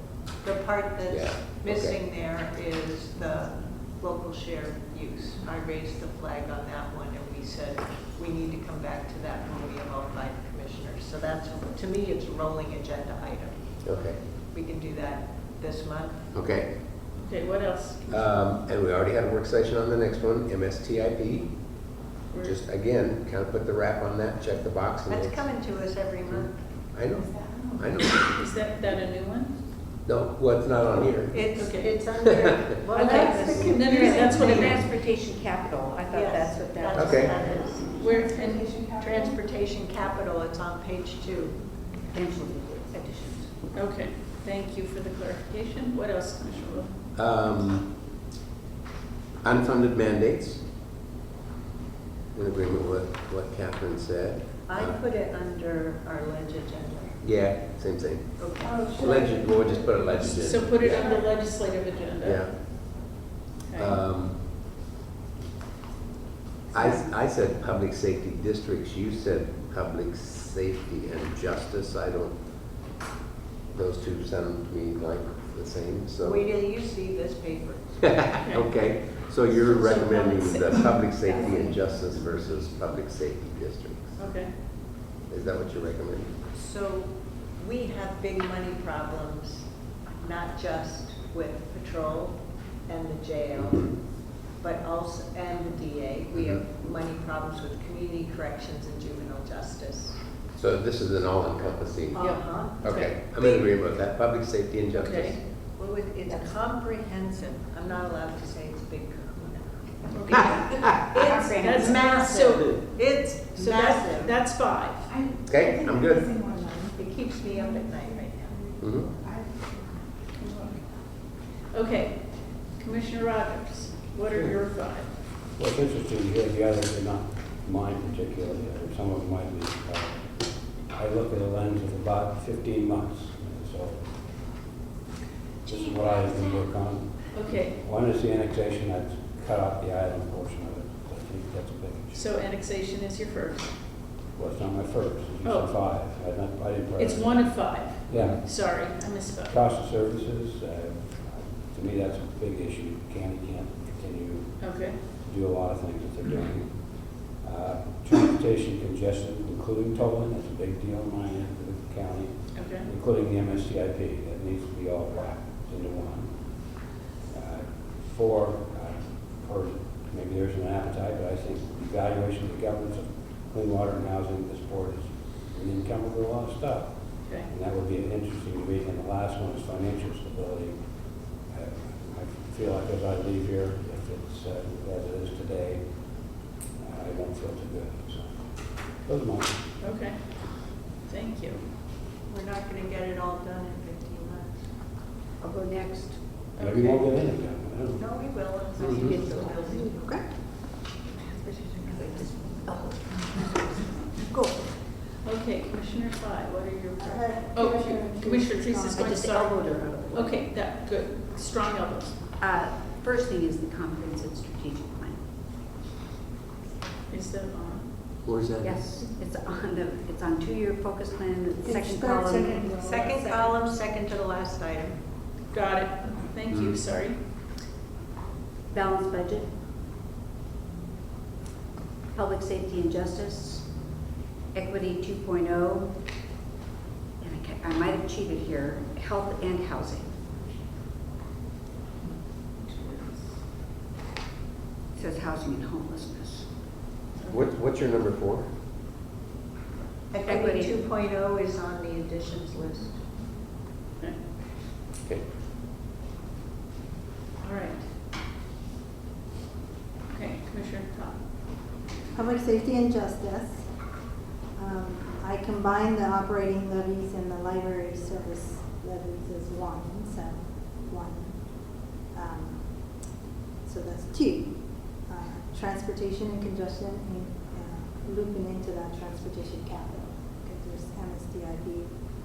the part Yeah, that's okay. missing there is the local share use. I raised the flag on that one and we said, we need to come back to that when we have all five commissioners. So that's, to me, it's a rolling agenda item. okay, We can do that this month. okay. Okay, what else? Um, and we already had a work session on the next one, MSTIP. We're- Just again, kind of put the wrap on that, check the box and That's it's- coming to us every month. I know, I know. Is that, that a new one? No, well, it's not on here. It's, Okay. it's under. Well, that's the No, no, no, that's what it is. Transportation capital, I thought that's what that was. Okay. Where, in Transportation capital? Transportation capital, it's on page two. Additions. Okay, thank you for the clarification. What else, Commissioner Wu? Um, unfunded mandates. In agreement with what Catherine said. I Uh, put it under our ledge agenda. Yeah, same thing. Okay. Legend, we'll just put a legend in. So put it Yeah. on the legislative agenda. Okay. Yeah. Um, I, I said public safety districts, you said public safety and justice, I don't, those two sound to me like the same, so. Wait till you see this paper. Okay, so you're So recommending public the safety. public safety and justice versus public safety districts? Okay, Is that what you're recommending? So we have big money problems, not just with patrol and the jail, but also, and the DA. We have Mm-hmm. money problems with community corrections and juvenile justice. So this is an all-encompassing, Yep. Uh-huh. okay, I'm in agreement with that, public safety and justice. Okay. Well, it- it's comprehensive. I'm not allowed to say it's big. okay. It's That's- massive. so- It's So that, massive. that's five. Okay, I'm good. It keeps me up at night right now. Mhm. Okay, Commissioner Rogers, what are your five? Well, it's interesting, you have the others, are not mine particularly, or some of them might be. uh, I look at a lens of about 15 months, so this is what I've been working on. Okay, One is the annexation, I've cut off the island portion of it, I think that's a big issue. so annexation is your first. Well, it's not my first, it's Oh. usually five, I didn't, I didn't. It's one of five. Yeah, Sorry, I misspoke. cost of services, uh, to me, that's a big issue, county can't continue Okay, do a lot of things that they're doing. Uh, Transportation congestion, including tolling, that's a big deal in my end of the county, okay, including the MSCIP, that needs to be all wrapped into one. Uh, Four, uh, or maybe there's an appetite, but I think evaluation of the governance of clean water and housing, this board is, we need to come up with a lot of stuff. okay. And that would be an interesting read, and the last one is financial stability. I I feel like as I leave here, if it's uh, as it is today, I don't feel too good, so. Those are mine. Okay, thank you. We're not going to get it all done in 15 months. I'll go next. Maybe we'll get in again, I don't know. No, we will, unless you get the building. Okay. Go. Okay, Commissioner Fly, what are your? Oh, you- Commissioner Teresa's Uh, I going to just start. elbowed her. Okay, that, good, strong elbows. Uh, First thing is the comprehensive strategic plan. Is that on? Where's that? Yes, it's on the, it's on two-year focus plan, the second starts in column. Second column, second to the last item. Got it, thank you, Mm. sorry. balanced budget, public safety and justice, equity 2.0, and I ca- I might have cheated here, health and housing. It says housing and homelessness. What, what's your number four? Equity Equity. 2.0 is on the additions list. Okay, Okay. All right. Okay, Commissioner Todd. Public safety and justice. Um, I combine the operating levies and the library service levies as one, so one. Um, So that's two. Uh, Transportation and congestion, and uh, looping into that transportation capital, because there's MSDIB